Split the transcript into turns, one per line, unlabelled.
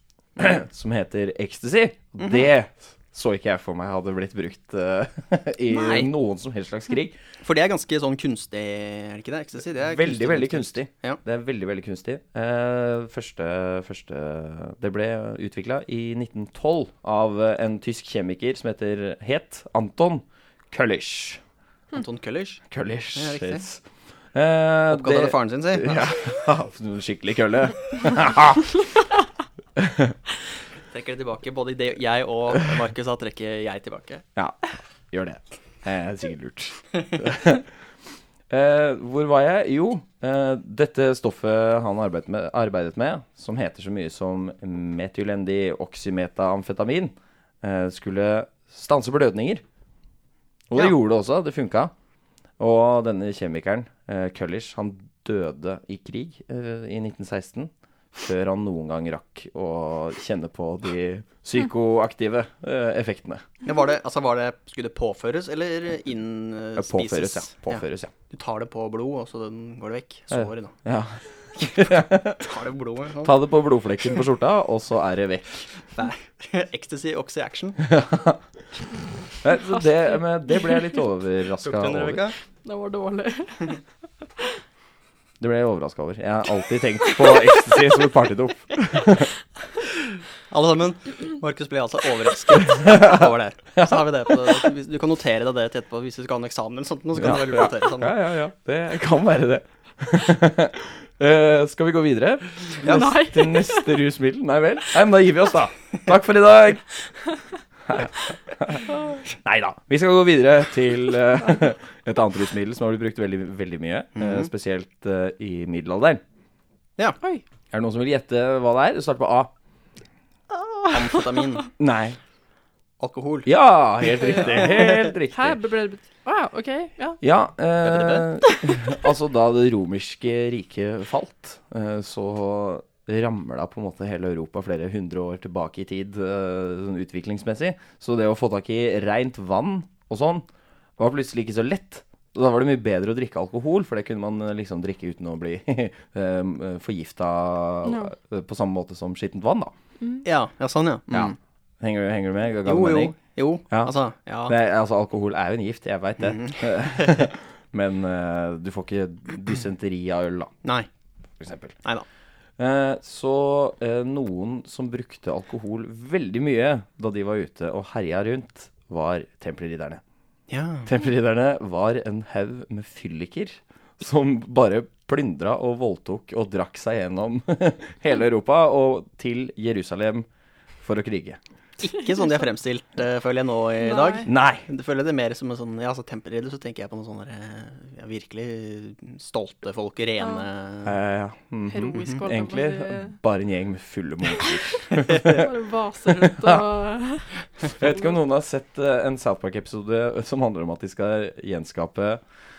som heter ecstasy.
Mhm.
Det så ikke jeg for meg hadde blitt brukt eh, i
Nei.
noen som helst slags krig.
For det er ganske sånn kunstig, er det ikke det? Ecstasy? Det er
Veldig, veldig kunstig.
Ja.
Det er veldig, veldig kunstig. Eh, første, første Det ble utvikla i 1912 av eh, en tysk kjemiker som heter het Anton Köllisch.
Anton Køllers.
Köllisch.
Ja, riktig.
yes. Eh,
Oppkalt
det-
etter faren sin, si.
Ja, skikkelig kølle.
Trekker det tilbake. Både det jeg og Markus har trekker jeg tilbake.
Ja, gjør det. Det er sikkert lurt. Eh, hvor var jeg? Jo, eh, dette stoffet han arbeidet med, arbeidet med, som heter så mye som metylendioksymetamfetamin, eh, skulle stanse blødninger. Og det
Ja.
gjorde det også. Det funka. Og denne kjemikeren, eh, Cullish, han døde i krig eh, i 1916. Før han noen gang rakk å kjenne på de psykoaktive eh, effektene.
Ja, var det, altså var det, Skulle det påføres eller
Ja,
innspises?
Påføres, ja. Påføres, ja.
Du tar det på blod, og så den går det vekk. Såret, da.
ja.
Tar det på blodet. sånn.
Ta det på blodflekken på skjorta, og så er det vekk.
Nei. Ecstasy, oxy action.
Nei, så Det, men det ble jeg litt
Tok
overraska
du den,
over.
Rebekka?
Det var dårlig.
Det ble jeg overrasket over. Jeg har alltid tenkt på ecstasy som et partydop.
Alle sammen. Markus ble altså overrasket over det. Så har vi det på det. Du kan notere deg det til etterpå hvis du skal ha en eksamen eller sånt. nå, Så kan
Ja,
du vel notere
Ja,
sånn.
ja, ja. Det kan være det. Eh, skal vi gå videre?
Ja, nei.
Neste, neste rusmiddel? Nei vel? Nei, men da gir vi oss, da. Takk for i dag. Nei da. Vi skal gå videre til eh, et annet rusmiddel som har blitt brukt veldig, veldig mye, eh, spesielt eh, i middelalderen.
Oi.
Er det noen som vil gjette hva det er? Det starter på A.
Amfetamin.
Nei.
Alkohol.
Ja, helt riktig. Helt
Hæ,
riktig.
ble det bet- Å ja, OK. Ja.
Ja, eh, altså da det romerske riket falt, eh, så ramla på en måte hele Europa flere hundre år tilbake i tid eh, sånn utviklingsmessig. Så det å få tak i rent vann og sånn var plutselig ikke så lett. Og da var det mye bedre å drikke alkohol, for det kunne man eh, liksom drikke uten å bli forgifta
Ja.
på samme måte som skittent vann, da.
Ja, ja sånn, ja.
Ja.
Mm.
Henger, henger du med? Ga- ga
Jo,
det
jo.
mening?
Jo,
Ja.
altså. Ja.
Det, er- altså, alkohol er jo en gift, jeg veit det.
Mhm.
Men eh, du får ikke dysenteri av øl, da,
Nei.
for eksempel.
Nei da.
Eh, så eh, noen som brukte alkohol veldig mye da de var ute og herja rundt, var tempelridderne.
Ja.
Tempelridderne var en haug med fylliker som bare plyndra og voldtok og drakk seg gjennom hele Europa og til Jerusalem for å krige.
Ikke sånn de er fremstilt, eh, føler jeg nå i
Nei.
dag.
Nei!
Du føler det mer som en sånn Ja, altså temperridder, så tenker jeg på noen sånne eh, ja, virkelig stolte folk, rene
Eh, mhm,
Heroisk,
mhm.
holdt jeg på å
Egentlig
si.
bare en gjeng med fulle munker.
Bare vaser rundt og
Jeg vet ikke om noen har sett eh, en South Park-episode som handler om at de skal gjenskape